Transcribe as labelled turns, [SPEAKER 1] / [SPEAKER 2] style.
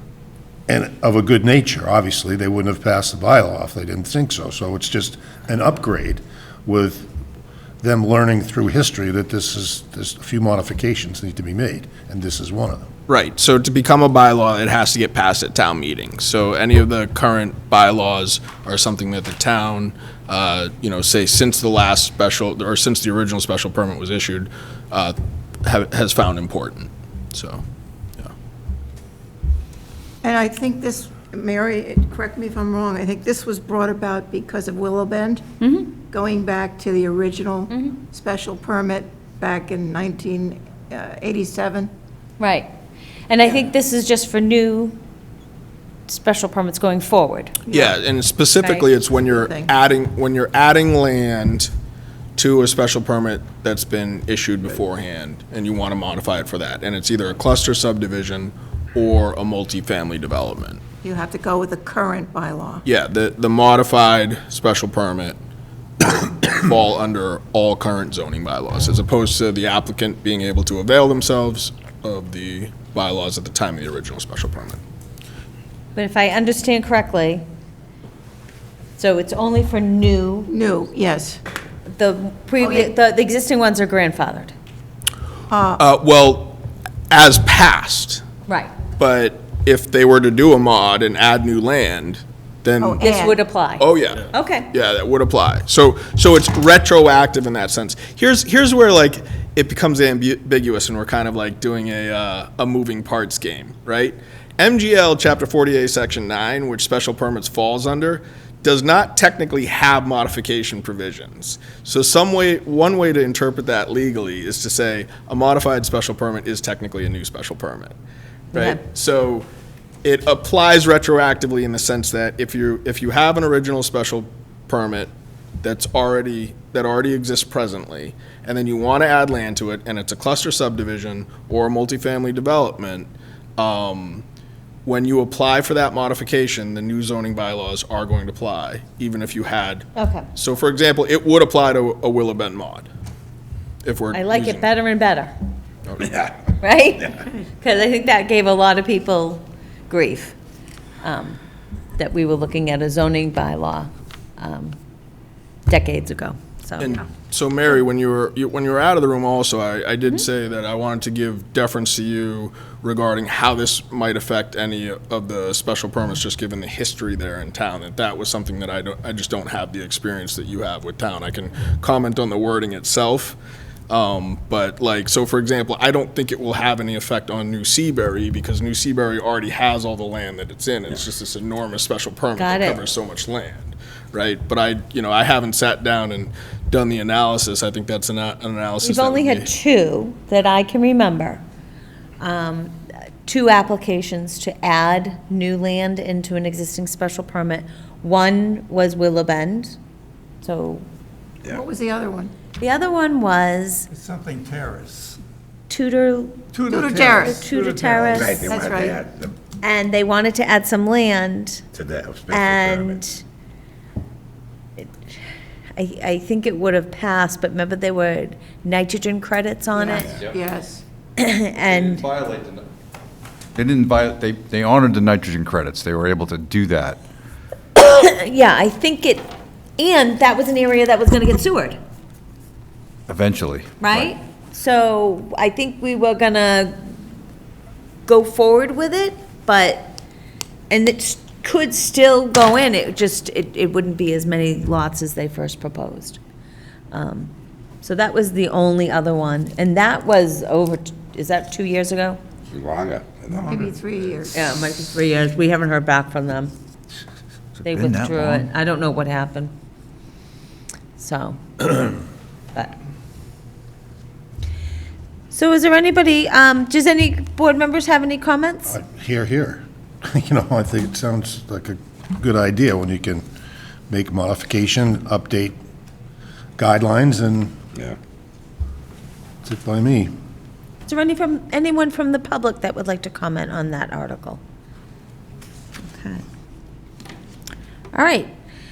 [SPEAKER 1] and of a good nature, obviously, they wouldn't have passed the bylaw if they didn't think so. So it's just an upgrade with them learning through history that this is, there's a few modifications need to be made, and this is one of them.
[SPEAKER 2] Right, so to become a bylaw, it has to get passed at town meeting. So any of the current bylaws are something that the town, uh, you know, say since the last special, or since the original special permit was issued, uh, ha- has found important, so.
[SPEAKER 3] And I think this, Mary, correct me if I'm wrong, I think this was brought about because of Willow Bend? Going back to the original special permit back in uh, 1987?
[SPEAKER 4] Right. And I think this is just for new special permits going forward.
[SPEAKER 2] Yeah, and specifically,
[SPEAKER 4] Right.
[SPEAKER 2] it's when you're
[SPEAKER 3] Thing.
[SPEAKER 2] adding, when you're adding land to a special permit that's been issued beforehand, and you want to modify it for that. And it's either a cluster subdivision or a multifamily development.
[SPEAKER 3] You have to go with the current bylaw.
[SPEAKER 2] Yeah, the, the modified special permit fall under all current zoning bylaws, as opposed to the applicant being able to avail themselves of the bylaws at the time of the original special permit.
[SPEAKER 4] But if I understand correctly, so it's only for new,
[SPEAKER 3] New, yes.
[SPEAKER 4] the previous, the the existing ones are grandfathered.
[SPEAKER 2] Uh, well, as passed,
[SPEAKER 4] Right.
[SPEAKER 2] but if they were to do a mod and add new land, then,
[SPEAKER 3] Oh,
[SPEAKER 4] This would apply.
[SPEAKER 2] oh, yeah.
[SPEAKER 4] Okay.
[SPEAKER 2] Yeah, that would apply. So, so it's retroactive in that sense. Here's, here's where like it becomes ambu- ambiguous and we're kind of like doing a, uh, a moving parts game, right? MGL Chapter 48, Section 9, which special permits falls under, does not technically have modification provisions. So some way, one way to interpret that legally is to say a modified special permit is technically a new special permit, right?
[SPEAKER 4] Okay.
[SPEAKER 2] So it applies retroactively in the sense that if you, if you have an original special permit that's already, that already exists presently, and then you want to add land to it, and it's a cluster subdivision or a multifamily development, um, when you apply for that modification, the new zoning bylaws are going to apply, even if you had.
[SPEAKER 4] Okay.
[SPEAKER 2] So for example, it would apply to a Willow Bend mod, if we're.
[SPEAKER 4] I like it
[SPEAKER 2] using-
[SPEAKER 4] better and better,
[SPEAKER 2] Okay.
[SPEAKER 4] right? Because I think that gave a lot of people grief, um, that we were looking at a zoning bylaw um, decades ago, so.
[SPEAKER 2] And so, Mary, when you were, you- when you were out of the room also, I, I
[SPEAKER 4] Hmm?
[SPEAKER 2] did say that I wanted to give deference to you regarding how this might affect any of the special permits, just given the history there in town, that that was something that I don't, I just don't have the experience that you have with town. I can comment on the wording itself, um, but like, so for example, I don't think it will have any effect on New Seabury, because New Seabury already has all the land that it's in, it's just this enormous special permit that
[SPEAKER 4] Got it.
[SPEAKER 2] covers so much land, right? But I, you know, I haven't sat down and done the analysis. I think that's an, a- an analysis.
[SPEAKER 4] We've
[SPEAKER 2] that
[SPEAKER 4] only
[SPEAKER 2] would
[SPEAKER 4] had
[SPEAKER 2] be-
[SPEAKER 4] two that I can remember. Um, Two applications to add new land into an existing special permit. One was Willow Bend, so,
[SPEAKER 3] What was the other one?
[SPEAKER 4] the other one was
[SPEAKER 5] It's something terrace.
[SPEAKER 4] Tudor,
[SPEAKER 3] Tudor
[SPEAKER 4] the
[SPEAKER 3] terrace.
[SPEAKER 4] Tudor Terrace,
[SPEAKER 6] Right, they
[SPEAKER 3] That's
[SPEAKER 6] wanted
[SPEAKER 3] right.
[SPEAKER 6] to add them
[SPEAKER 4] and they wanted to add some land,
[SPEAKER 6] to that special permit.
[SPEAKER 4] and it- I, I think it would have passed, but remember there were nitrogen credits on it?
[SPEAKER 3] Yes.
[SPEAKER 4] And
[SPEAKER 7] violate the. They didn't violate, they, they honored the nitrogen credits. They were able to do that.
[SPEAKER 4] Yeah, I think it, and that was an area that was gonna get sewered,
[SPEAKER 7] Eventually.
[SPEAKER 4] right? So I think we were gonna go forward with it, but, and it s- could still go in, it just, it, it wouldn't be as many lots as they first proposed. Um, So that was the only other one, and that was over, t- is that two years ago?
[SPEAKER 6] Longer.
[SPEAKER 3] Maybe three years.
[SPEAKER 4] Yeah, it might be three years, we haven't heard back from them. They
[SPEAKER 7] been that
[SPEAKER 4] withdrew it,
[SPEAKER 7] long?
[SPEAKER 4] I don't know what happened. So, but. So is there anybody, um, does any board members have any comments?
[SPEAKER 1] Uh, Here, here. You know, I think it sounds like a good idea when you can make modification, update guidelines, and
[SPEAKER 6] Yeah.
[SPEAKER 1] it's by me.
[SPEAKER 4] Is there any from, anyone from the public that would like to comment on that article? Okay. All right,